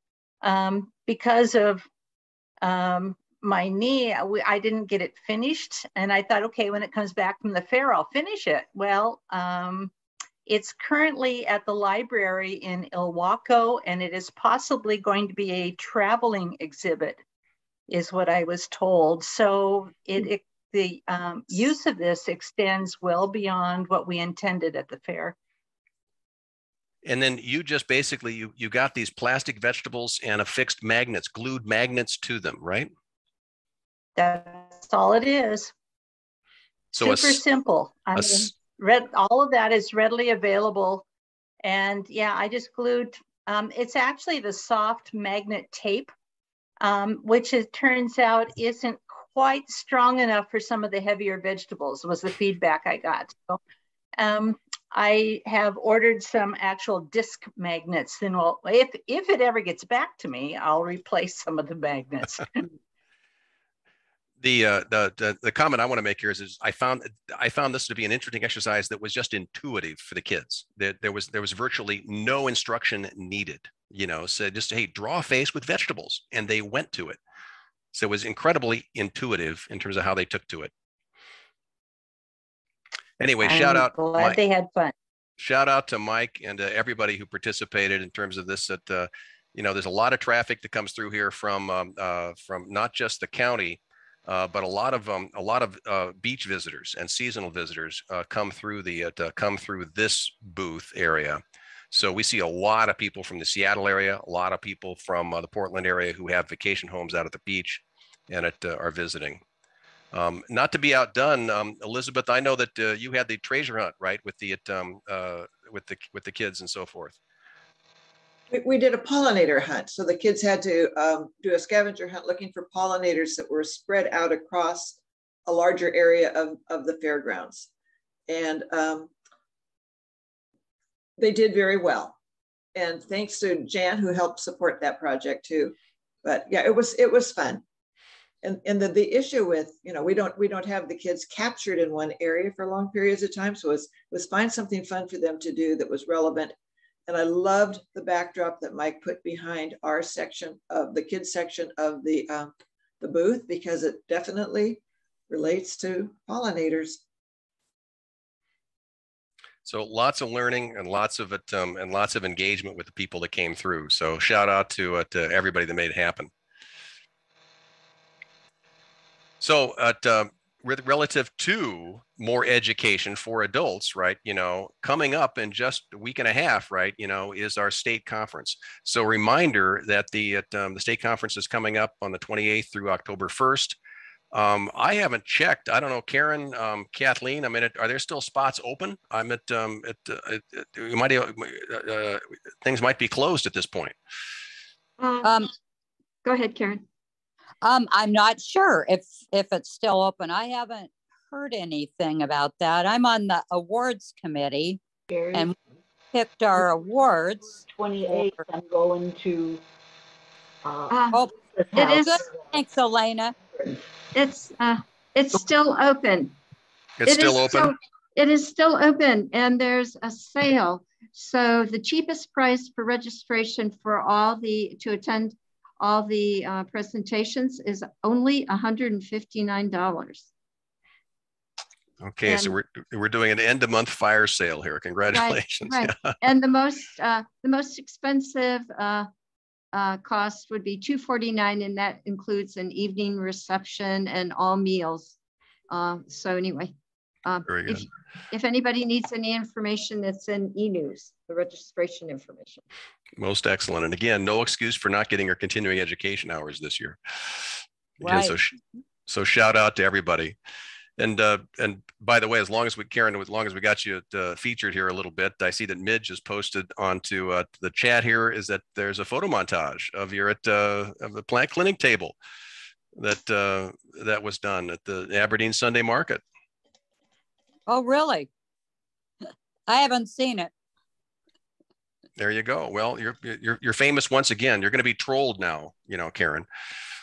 Um, because of um, my knee, I didn't get it finished. And I thought, okay, when it comes back from the fair, I'll finish it. Well, um, it's currently at the library in Ilwaco, and it is possibly going to be a traveling exhibit, is what I was told. So it, it the um, use of this extends well beyond what we intended at the fair. And then you just basically you you got these plastic vegetables and affixed magnets glued magnets to them right? That's all it is. So super a, simple. I a, mean read all of that is readily available. And yeah i just glued um, it's actually the soft magnet tape um, which it turns out isn't quite strong enough for some of the heavier vegetables was the feedback i got so um, I have ordered some actual disc magnets. Then, well, if if it ever gets back to me, I'll replace some of the magnets. the, uh, the, the the comment I want to make here is, is I found I found this to be an interesting exercise that was just intuitive for the kids. That there, there was there was virtually no instruction needed. You know, so just hey, draw a face with vegetables, and they went to it. So it was incredibly intuitive in terms of how they took to it. Anyway, I'm shout out. Glad Mike. they had fun. Shout out to Mike and uh, everybody who participated in terms of this. That uh, you know, there's a lot of traffic that comes through here from um, uh, from not just the county, uh, but a lot of um, a lot of uh, beach visitors and seasonal visitors uh, come through the come through this booth area. So we see a lot of people from the Seattle area, a lot of people from the Portland area who have vacation homes out at the beach, and it, are visiting. Um, not to be outdone, um, Elizabeth, I know that uh, you had the treasure hunt, right, with the um, uh, with the with the kids and so forth. We, we did a pollinator hunt, so the kids had to um, do a scavenger hunt looking for pollinators that were spread out across a larger area of, of the fairgrounds, and um, they did very well. And thanks to Jan who helped support that project too. But yeah, it was it was fun and and the, the issue with you know we don't we don't have the kids captured in one area for long periods of time so it was was find something fun for them to do that was relevant And I loved the backdrop that Mike put behind our section of the kids section of the, uh, the booth because it definitely relates to pollinators. So lots of learning and lots of it um, and lots of engagement with the people that came through. So shout out to, uh, to everybody that made it happen. So at uh, relative to more education for adults, right? You know, coming up in just a week and a half, right? You know, is our state conference. So reminder that the um, the state conference is coming up on the 28th through October 1st. Um, I haven't checked. I don't know, Karen, um, Kathleen. I mean, are there still spots open? I'm at. Um, at, uh, at might uh, uh, things might be closed at this point. Um, go ahead, Karen. Um, I'm not sure if if it's still open. I haven't heard anything about that. I'm on the awards committee and picked our awards. 28th, I'm going to. Uh, uh, oh, it is. Good. Thanks, Elena. It's uh, it's still open. It's it still open. Still, it is still open, and there's a sale. So the cheapest price for registration for all the to attend all the uh, presentations is only $159. Okay, and, so we're we're doing an end of month fire sale here. Congratulations! Right, right. and the most uh, the most expensive uh, uh, cost would be 249, and that includes an evening reception and all meals. Uh, so anyway, uh, if, if anybody needs any information, it's in e-news, the registration information. Most excellent. And again, no excuse for not getting our continuing education hours this year. Again, right. so, so shout out to everybody. And uh, and by the way, as long as we, Karen, as long as we got you uh, featured here a little bit, I see that Midge has posted onto uh, the chat here is that there's a photo montage of your at uh, of the plant clinic table that uh, that was done at the Aberdeen Sunday Market. Oh, really? I haven't seen it. There you go. Well, you're you're you're famous once again. You're going to be trolled now, you know, Karen.